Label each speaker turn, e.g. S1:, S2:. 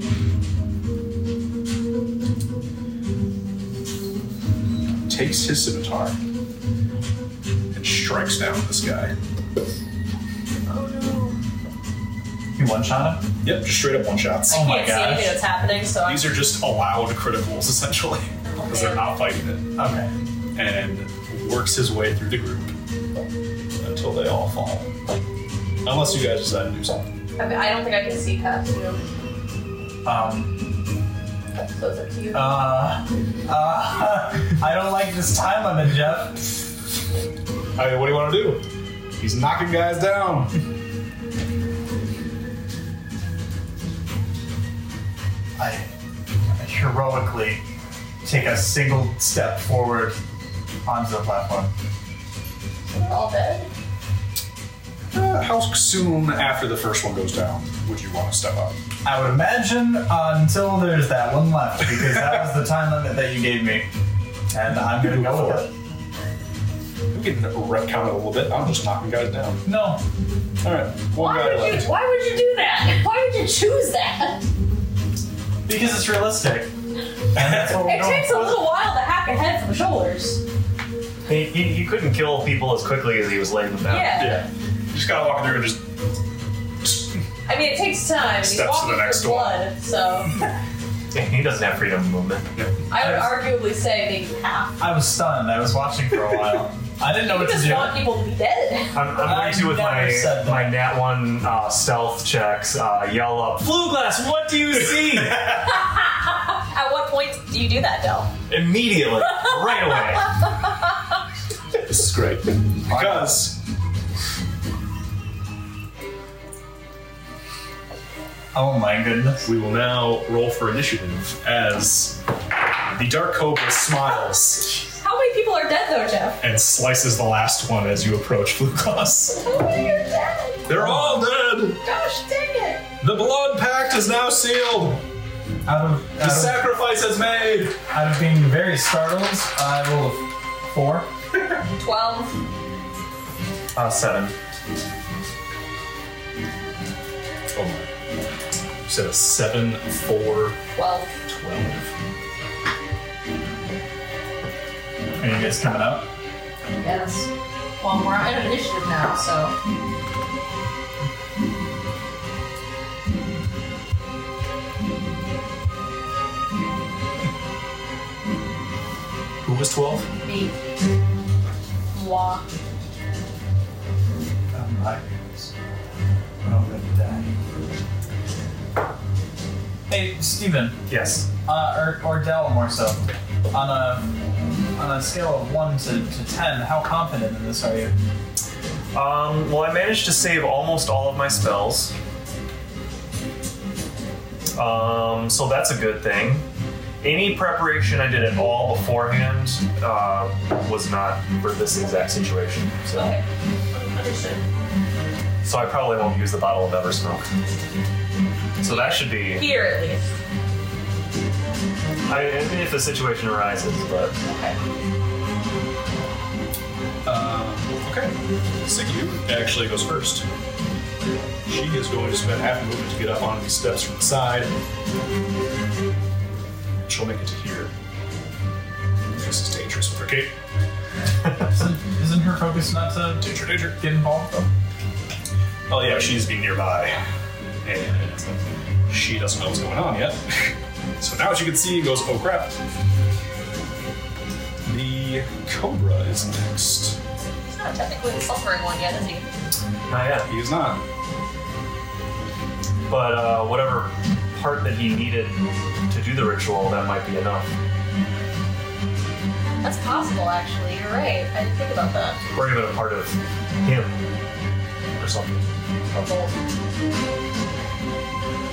S1: takes his scimitar and strikes down this guy.
S2: You one shot him.
S1: Yep, just straight up one shots.
S2: Oh my
S3: Can't see anything
S2: gosh.
S3: that's happening, so I'm
S1: These are just allowed criticals essentially because they're not fighting it,
S2: Okay.
S1: and works his way through the group until they all fall. Unless you guys decide to do something.
S3: I, mean, I don't think I can see past you,
S2: Um.
S3: so it's up to you.
S2: Uh. Uh. I don't like this time limit, Jeff.
S1: I mean, what do you want to do? He's knocking guys down.
S2: I heroically take a single step forward onto the platform.
S3: We're all dead.
S1: Uh, how soon after the first one goes down would you want to step up?
S2: I would imagine until there's that one left, because that was the time limit that you gave me. And I'm gonna go with it.
S1: We can retcon it a little bit. I'm just knocking guys down.
S2: No.
S1: All right, one
S3: Why
S1: guy
S3: would
S1: left.
S3: you? Why would you do that? Why would you choose that?
S2: Because it's realistic. And that's what we're
S3: It
S2: going
S3: takes a
S2: for.
S3: little while to hack a head from shoulders.
S4: He, he, he couldn't kill people as quickly as he was laying them down.
S3: Yeah.
S1: Yeah. You just gotta walk through and just.
S3: I mean, it takes time. He's
S1: Steps to
S3: walking
S1: the next
S3: through
S1: one.
S3: blood, so
S4: He doesn't have freedom of movement.
S3: I would arguably say maybe half.
S2: I was stunned. I was watching for a while. I didn't know
S3: You
S2: what to
S3: just
S2: do.
S3: want people to be dead.
S1: Uh.
S4: I'm, I'm
S2: I
S4: going to with
S2: never
S4: my
S2: said that.
S4: my nat one uh, stealth checks. Uh, yell up, flue glass. What do you see?
S3: At what what point do you do that, Del?
S2: Immediately, right away.
S1: This is great. Because
S2: Oh my goodness.
S1: we will now roll for initiative as the Dark Cobra smiles
S3: How many people are dead though, Jeff?
S1: and slices the last one as you approach Flukos.
S3: How many are dead?
S1: They're all dead!
S3: Gosh dang it!
S1: The blood pact is now sealed!
S2: Out of,
S1: The
S2: out of,
S1: sacrifice is made!
S2: out of being very startled, I rolled a f- four,
S3: Twelve.
S2: uh, seven.
S1: Oh my. You said a 7, 4,
S3: Twelve.
S1: 12.
S2: Are you guys coming up?
S3: Yes. Well, we're on initiative now, so.
S1: Who was 12?
S3: Me. Moi.
S2: Oh my goodness. We're all gonna die. Hey, Steven.
S1: Yes.
S2: Uh, or, or Dell more so. On a on a scale of one to, to ten, how confident in this are you?
S4: Um, well, I managed to save almost all of my spells. Um, so that's a good thing. Any preparation I did at all beforehand uh, was not for this exact situation. So,
S3: Okay. Understood.
S4: so I probably won't use the bottle of Eversmoke. So that should be.
S3: Here at least.
S4: I I mean, if the situation arises, but
S3: Okay.
S1: Um, okay. Sigu actually goes first. She is going to spend half a movement to get up on these steps from the side. She'll make it to here. This is dangerous with her cape.
S2: Isn't, isn't her focus not to
S1: Danger, danger.
S2: get involved?
S1: Oh yeah, she's being nearby, and she doesn't know what's going on yet. so now, as you can see, goes oh crap. The cobra is next.
S3: He's not technically the suffering one yet, is he?
S4: not yet.
S1: He is not.
S4: But uh, whatever part that he needed to do the ritual, that might be enough.
S3: That's possible, actually. You're right. I didn't think about that.
S4: Or even a part of him or something.
S1: Oh,
S3: Or both.